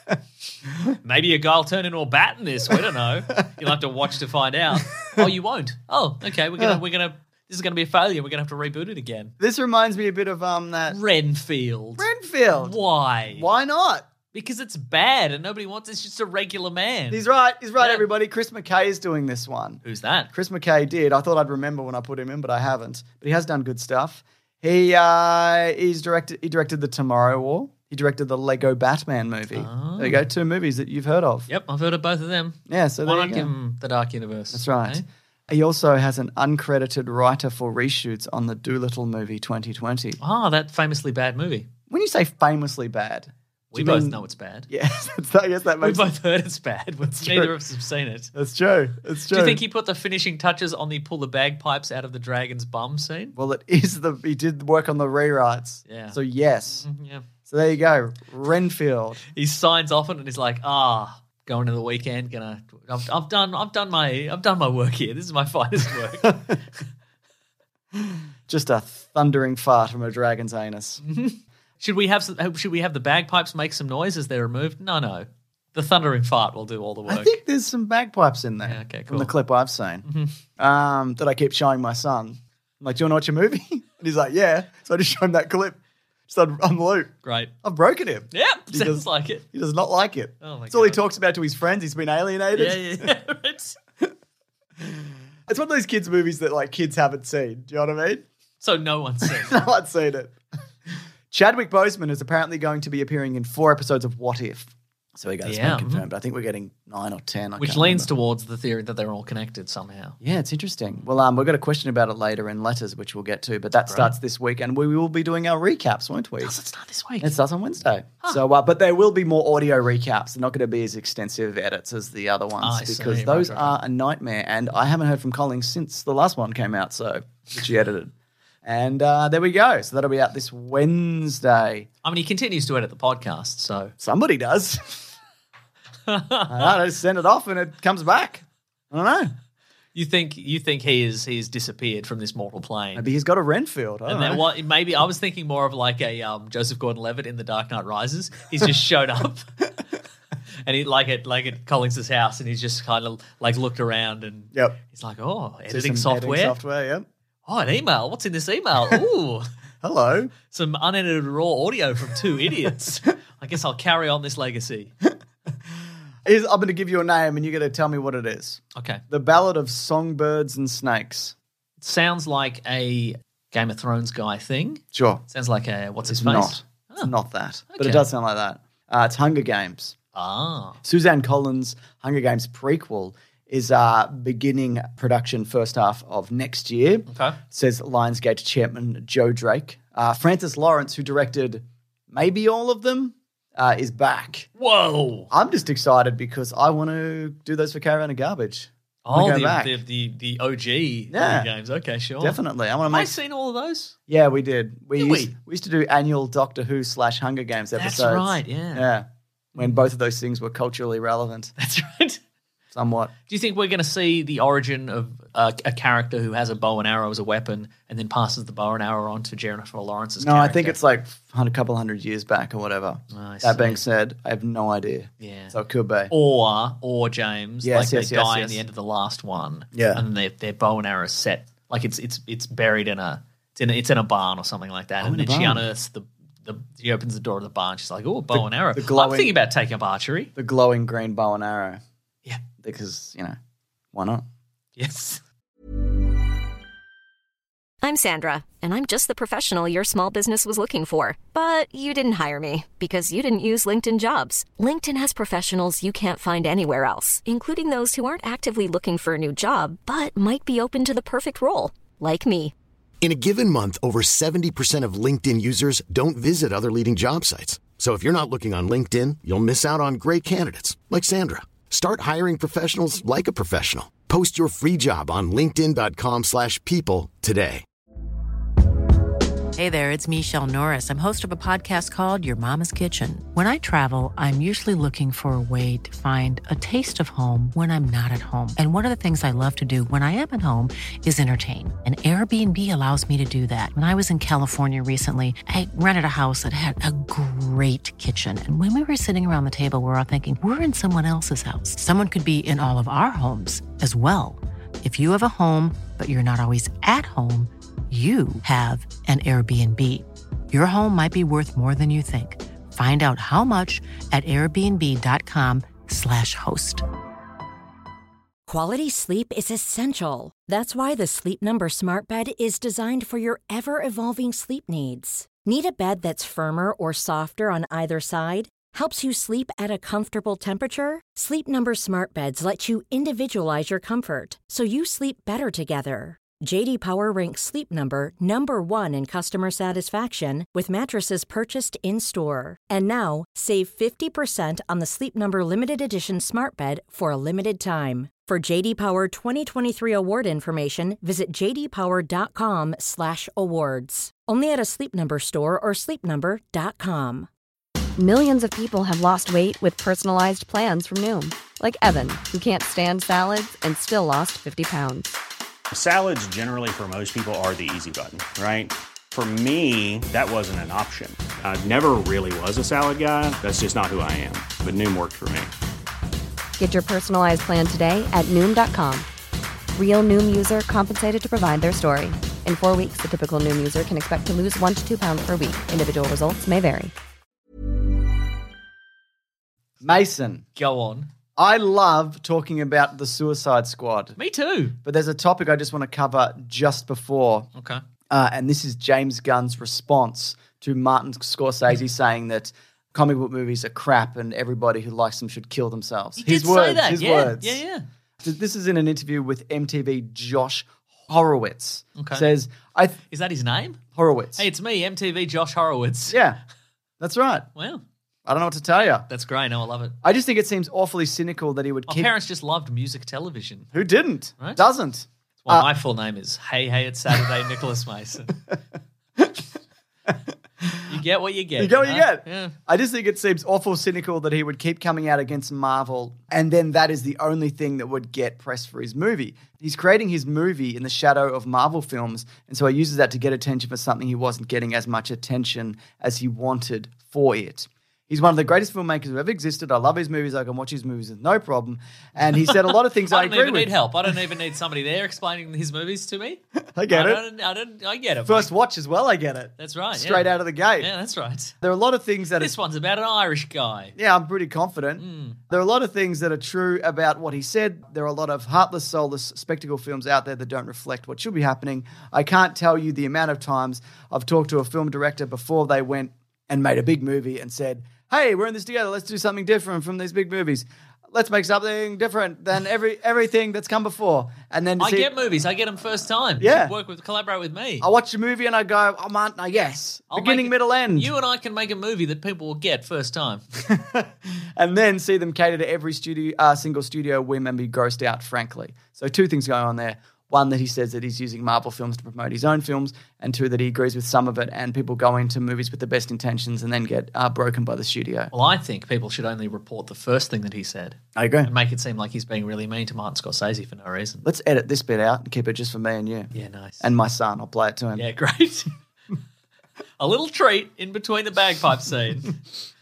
Maybe a guy will turn into a bat in this. We don't know. You'll have to watch to find out. Oh, you won't. Oh, okay. We're gonna we're gonna. This is gonna be a failure. We're gonna have to reboot it again. This reminds me a bit of um that Renfield. Renfield. Why? Why not? because it's bad and nobody wants. It's just a regular man. He's right. He's right, Yeah. everybody. Chris McKay is doing this one. Who's that? Chris McKay did. I thought I'd remember when I put him in, but I haven't. But he has done good stuff. He uh, he's directed. He directed the Tomorrow War. He directed the Lego Batman movie. There you go. Two movies that you've heard of. Yep, I've heard of both of them. Yeah. So Why there not you give go. him the Dark Universe? That's right. eh? He also has an uncredited writer for reshoots on the Doolittle movie 2020. Ah, that famously bad movie. When you say famously bad, do We you both mean- know it's bad. Yes, that's- I guess that We makes both heard it's bad, but true. neither of us have seen it. That's true. It's true. Do you think he put the finishing touches on the pull the bagpipes out of the dragon's bum scene? Well, it is the he did work on the rewrites. Yeah. Mm-hmm. So yes. Yeah. So there you go, Renfield. He signs off on it and he's like, ah, going to the weekend, gonna I've, I've done I've done my I've done my work here. This is my finest work. Just a thundering fart from a dragon's anus. Mm-hmm. should we have some should we have the bagpipes make some noise as they're removed? No, no. The thundering fart will do all the work. I think there's some bagpipes in there. Yeah, okay, From the cool. Mm-hmm. clip I've seen, um, that I keep showing my son. I'm like, "Do you want to watch a movie?" And he's like, "Yeah." So I just show him that clip. Just on, on loop. Great. I've broken him. Yeah, He sounds does- like it. He does not like it. Oh my That's all he God. talks about to his friends. He's been alienated. Yeah, yeah, yeah. right. It's one of those kids' movies that like kids haven't seen. Do you know what I mean? So no one's seen. it. no one's seen it. Chadwick Boseman is apparently going to be appearing in four episodes of What If. So we got this Yeah, hmm. been confirmed. I think we're getting nine or ten. I Which can't leans remember. towards the theory that they're all connected somehow. Yeah, it's interesting. Well, um, we've got a question about it later in letters, which we'll get to, but that starts this week, and we will be doing our recaps, won't we? Does it start this week? It starts on Wednesday. So, uh, but there will be more audio recaps. They're not going to be as extensive edits as the other ones I see. because Right, those right, are a nightmare. And I haven't heard from Collings since the last one came out, so which he edited. And uh, there we go. So that'll be out this Wednesday. I mean, he continues to edit the podcast, so Somebody does. I don't know, just send it off and it comes back. I don't know. you think you think he is he's disappeared from this mortal plane. Maybe he's got a Renfield. I don't and then know. what? Maybe I was thinking more of like a um, Joseph Gordon-Levitt in The Dark Knight Rises. He's just showed up, and he like at like at Collins's house, and he's just kind of like looked around, and Yep. he's like, "Oh, So editing some software. Editing software, yep. Oh, an email. What's in this email? Ooh, Hello. some unedited raw audio from two idiots. I guess I'll carry on this legacy." Here's, I'm going to give you a name and you're going to tell me what it is. Okay, The Ballad of Songbirds and Snakes. sounds like a Game of Thrones guy thing. Sure. Sounds like a what's his It's face? not. It's not that. But it Ah. Okay. does sound like that. Uh, it's Hunger Games. Ah, Suzanne Collins' Hunger Games prequel is uh, beginning production first half of next year. okay. Says Lionsgate chairman Joe Drake. Uh, Francis Lawrence, who directed maybe all of them, uh, is back. Whoa! I'm just excited because I want to do those for Caravan of Garbage. I Oh, wanna go back. the, the the the OG Yeah. games. Okay, sure. Definitely. I want to Have I make seen all of those? Yeah, we did. We Did used, we? we? used to do annual Doctor Who slash Hunger Games episodes. That's right, yeah. Yeah. When both of those things were culturally relevant, That's right. somewhat. Do you think we're going to see the origin of uh, a character who has a bow and arrow as a weapon and then passes the bow and arrow on to Jennifer Lawrence's No, character? I think it's like a couple hundred years back or whatever. I that see. being said, I have no idea. Yeah. So it could be. Or, or James, Yes, like they yes, yes, die in yes. the end of the last one. Yeah. And their, their bow and arrow is set. Like it's it's it's buried in a it's in a, it's in a barn or something like that. and Oh, in a then she barn. unearths the, the she opens the door of the barn. She's like, oh, bow and arrow. the I'm glowing- thinking about taking up archery. The glowing green bow and arrow. Yeah. Because, you know, why not? Yes. I'm Sandra, and I'm just the professional your small business was looking for. But you didn't hire me because you didn't use LinkedIn jobs. LinkedIn has professionals you can't find anywhere else, including those who aren't actively looking for a new job but might be open to the perfect role, like me. In a given month, over 70% of LinkedIn users don't visit other leading job sites. So if you're not looking on LinkedIn, you'll miss out on great candidates like Sandra. Start hiring professionals like a professional. Post your free job on linkedin.com/people slash people today. Hey there, it's Michelle Norris. I'm host of a podcast called Your Mama's Kitchen. When I travel, I'm usually looking for a way to find a taste of home when I'm not at home. And one of the things I love to do when I am at home is entertain. And Airbnb allows me to do that. When I was in California recently, I rented a house that had a great kitchen. And when we were sitting around the table, we're all thinking, we're in someone else's house. Someone could be in all of our homes as well. If you have a home, but you're not always at home, you have an Airbnb. Your home might be worth more than you think. Find out how much at airbnb.com/slash host. Quality sleep is essential. That's why the Sleep Number Smart Bed is designed for your ever evolving sleep needs. Need a bed that's firmer or softer on either side? Helps you sleep at a comfortable temperature? Sleep Number Smart Beds let you individualize your comfort so you sleep better together. JD Power ranks Sleep Number number 1 in customer satisfaction with mattresses purchased in-store. And now, save 50% on the Sleep Number limited edition Smart Bed for a limited time. For JD Power 2023 award information, visit jdpower.com/awards. Only at a Sleep Number store or sleepnumber.com. Millions of people have lost weight with personalized plans from Noom, like Evan, who can't stand salads and still lost 50 pounds. Salads, generally, for most people, are the easy button, right? For me, that wasn't an option. I never really was a salad guy. That's just not who I am. But Noom worked for me. Get your personalized plan today at Noom.com. Real Noom user compensated to provide their story. In four weeks, the typical Noom user can expect to lose one to two pounds per week. Individual results may vary. Mason, Go on. I love talking about the Suicide Squad, Me too. but there's a topic I just want to cover just before Okay. uh, and this is James Gunn's response to Martin Hmm. Scorsese saying that comic book movies are crap and everybody who likes them should kill themselves. He his did words, say that. his yeah. words. Yeah, yeah. Th- This is in an interview with MTV Josh Horowitz. Okay. Says I th- Is that his name? Horowitz. Hey, it's me, MTV Josh Horowitz. yeah, that's right. Well, I don't know what to tell you. that's great. No, I love it. I just think it seems awfully cynical that he would Our keep. parents just loved music television. Who didn't? Right. Doesn't. That's why Uh, my full name is Hey Hey It's Saturday Nicholas Mason. you get what you get. You get what you know? get. Yeah. I just think it seems awful cynical that he would keep coming out against Marvel, and then that is the only thing that would get press for his movie. He's creating his movie in the shadow of Marvel films, and so he uses that to get attention for something he wasn't getting as much attention as he wanted for it. He's one of the greatest filmmakers who ever existed. I love his movies. I can watch his movies with no problem. And he said a lot of things I, I don't agree even with. need help. I don't even need somebody there explaining his movies to me. I get I it. Don't, I don't. I get it. First mate. watch as well. I get it. That's right. Straight yeah. out of the gate. Yeah, that's right. There are a lot of things that This are- one's about an Irish guy. Yeah, I'm pretty confident. Hmm. There are a lot of things that are true about what he said. There are a lot of heartless, soulless spectacle films out there that don't reflect what should be happening. I can't tell you the amount of times I've talked to a film director before they went and made a big movie and said, "Hey, we're in this together. Let's do something different from these big movies. Let's make something different than every everything that's come before." And then to I see- get movies. I get them first time. Yeah. You work with, collaborate with me. I watch a movie and I go, "Oh man, no, yes, I'll beginning, make it- middle, end." You and I can make a movie that people will get first time. and then see them cater to every studio, uh, single studio whim and be grossed out, frankly. So, two things going on there. One, that he says that he's using Marvel films to promote his own films, and two, that he agrees with some of it, and people go into movies with the best intentions and then get uh, broken by the studio. Well, I think people should only report the first thing that he said I agree. and make it seem like he's being really mean to Martin Scorsese for no reason. Let's edit this bit out and keep it just for me and you. Yeah, nice. And my son, I'll play it to him. yeah, great. a little treat in between the bagpipe scene.